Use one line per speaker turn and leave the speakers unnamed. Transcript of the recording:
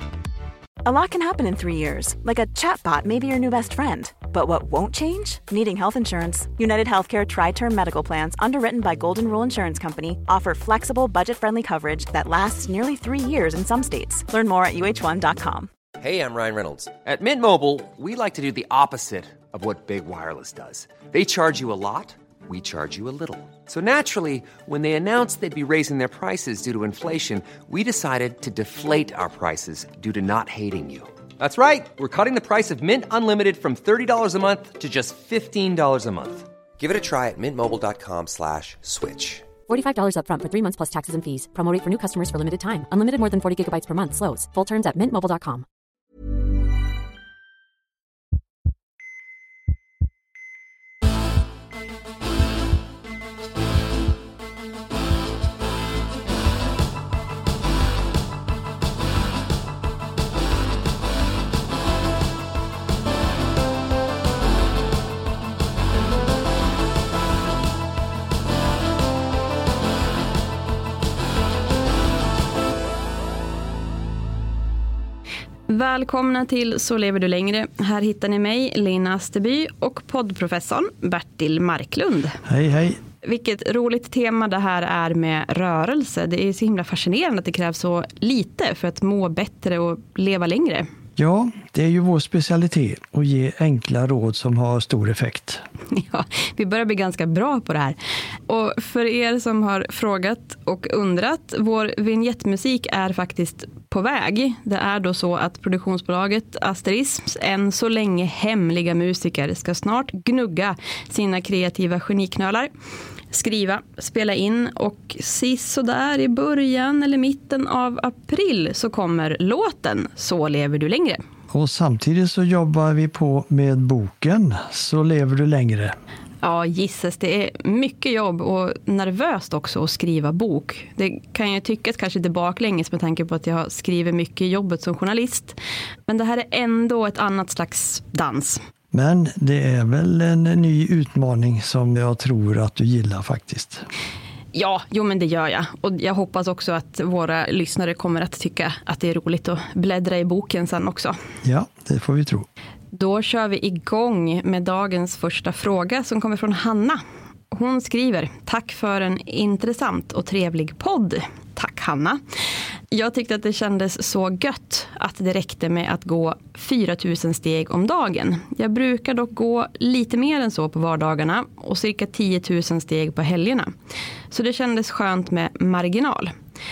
A lot can happen in three years, like a chatbot may be your new best friend. But what won't change? Needing health insurance. United Healthcare Tri Term Medical Plans, underwritten by Golden Rule Insurance Company, offer flexible, budget friendly coverage that lasts nearly three years in some states. Learn more at uh1.com.
Hey, I'm Ryan Reynolds. At Mint Mobile, we like to do the opposite of what Big Wireless does. They charge you a lot, we charge you a little. So naturally, when they announced they'd be raising their prices due to inflation, we decided to deflate our prices due to not hating you. That's right. We're cutting the price of Mint Unlimited from $30 a month to just $15 a month. Give it a try at mintmobile.com slash switch.
$45 upfront for three months plus taxes and fees. Promo for new customers for limited time. Unlimited more than 40 gigabytes per month. Slows. Full terms at mintmobile.com.
Välkomna till Så lever du längre. Här hittar ni mig, Lina Asterby och poddprofessorn Bertil Marklund.
Hej, hej.
Vilket roligt tema det här är med rörelse. Det är så himla fascinerande att det krävs så lite för att må bättre och leva längre.
Ja, det är ju vår specialitet att ge enkla råd som har stor effekt.
Ja, vi börjar bli ganska bra på det här. Och för er som har frågat och undrat, vår vignettmusik är faktiskt på väg. Det är då så att produktionsbolaget Asterisms än så länge hemliga musiker ska snart gnugga sina kreativa geniknölar skriva, spela in och sist där i början eller mitten av april så kommer låten Så lever du längre.
Och samtidigt så jobbar vi på med boken Så lever du längre.
Ja, gisses. Det är mycket jobb och nervöst också att skriva bok. Det kan ju tyckas kanske lite baklänges med tanke på att jag har skrivit mycket i jobbet som journalist. Men det här är ändå ett annat slags dans.
Men det är väl en ny utmaning som jag tror att du gillar faktiskt.
Ja, jo men det gör jag. Och jag hoppas också att våra lyssnare kommer att tycka att det är roligt att bläddra i boken sen också.
Ja, det får vi tro.
Då kör vi igång med dagens första fråga som kommer från Hanna. Hon skriver, tack för en intressant och trevlig podd. Tack Hanna. Jag tyckte att det kändes så gött att det räckte med att gå 4000 steg om dagen. Jag brukar dock gå lite mer än så på vardagarna och cirka 10 000 steg på helgerna. Så det kändes skönt med marginal.